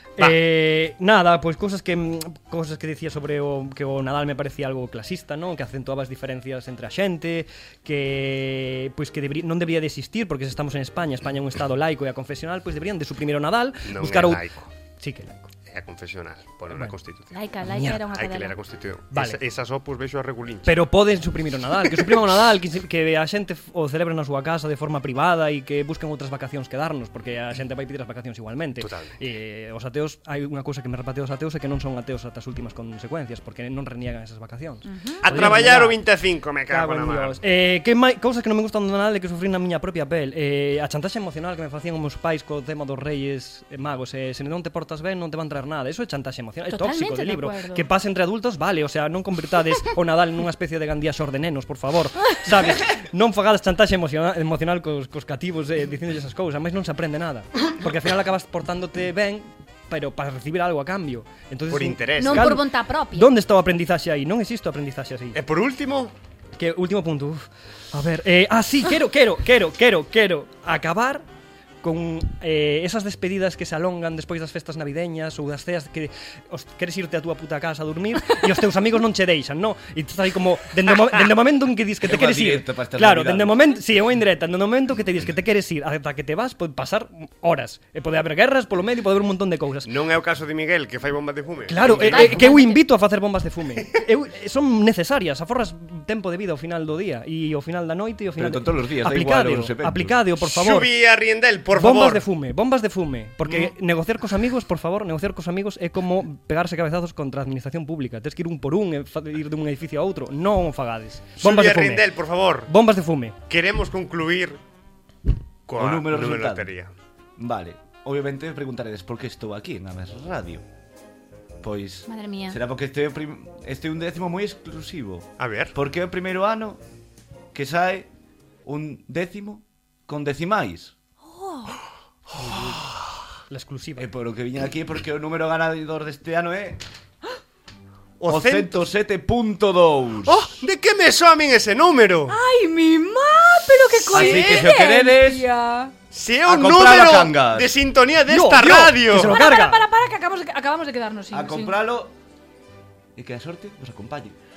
Va. Eh, nada, pois cousas que mm, cousas que dicía sobre o que o Nadal me parecía algo clasista, non? Que acentuaba as diferencias entre a xente, que pois que deberi, non debería de existir porque se estamos en España, España é un estado laico e a confesional, pois deberían de suprimir o Nadal, Non buscar é ou- laico. Sí que é laico. É a confesional, por na Bueno. Constitución. Laica, laica Mierda, era unha Hai que ler a cadela. Constitución. Vale. Esa- esas opus vexo a regulinche. Pero poden suprimir o Nadal, que supriman o Nadal, que, se- que a xente f- o celebre na súa casa de forma privada e que busquen outras vacacións que darnos, porque a xente vai pedir as vacacións igualmente. Totalmente. E eh, os ateos, hai unha cousa que me repateo os ateos é que non son ateos ata as últimas consecuencias, porque non reniegan esas vacacións. Uh A traballar o 25, me cago na mar. Dios. Eh, que mai, cousas que non me gustan do Nadal e que sufrí na miña propia pel eh, A chantaxe emocional que me facían os meus pais Co tema dos reis eh, magos eh, Se non te portas ben non te van traer nada Eso é chantaxe emocional, é tóxico Totalmente de de libro acuerdo. Que pase entre adultos, vale O sea, non convirtades o Nadal nunha especie de gandía xor de nenos, por favor Sabes? Non fagades chantaxe emocional, emocional cos, cos cativos eh, Dicindolle esas cousas Mas non se aprende nada Porque ao final acabas portándote ben pero para recibir algo a cambio. Entonces, Por interés. Non Claro. por vontá propia. Donde está o aprendizaxe aí? Non existe o aprendizaxe así. E por último, Que último punto. uf. A ver, eh, ah sí, quero, quero, quero, quero, quero acabar con eh, esas despedidas que se alongan despois das festas navideñas ou das ceas que os, queres irte a túa puta casa a dormir e os teus amigos non che deixan, no? E estás aí como dende o, mo- dende o momento en que dis É que te unha queres ir. directa pa estas Claro, Navidades. dende o momento, si, sí, é unha indirecta, dende o momento que te dis que te queres ir ata que te vas, pode pasar horas. E pode haber guerras polo medio, pode haber un montón de cousas. non é o caso de Miguel que fai bombas de fume. Claro, Miguel, eh, eh, que eu invito a facer bombas de fume. Eu, eh, son necesarias, aforras tempo de vida ao final do día e ao final da noite e ao final Pero con todos os días, da aplicadeo, igual os eventos. aplicadeo, eh, por favor. Subí a Riendel, por favor. bombas Mm. de fume, bombas de fume, porque negociar cos amigos, por favor, negociar cos amigos é como pegarse cabezazos contra a administración pública. Tes que ir un por un, e fa- ir dun edificio a outro, non o fagades. Bombas Subí a de fume. Riendel, por favor. Bombas de fume. Queremos concluir coa O número resultado. numerolotería. Vale, obviamente preguntaredes por que estou aquí na mes radio. Pois Madre mía. será porque este é o prim... este é un décimo moi exclusivo. A ver. Porque é o primeiro ano que sae un décimo con decimais. La exclusiva. E por o que viñen aquí é porque o número ganador deste ano é O o e cen... 107.2. Oh, de que me soamen ese número? Ah. Ai, mi má, pero que Así que se o queredes, Se é a un comprar a número cangas. de sintonía No, desta yo, radio. que se lo Para, carga. para, para, para, que acabamos de, acabamos de quedarnos sin. a sin- compralo e que a sorte vos acompañe.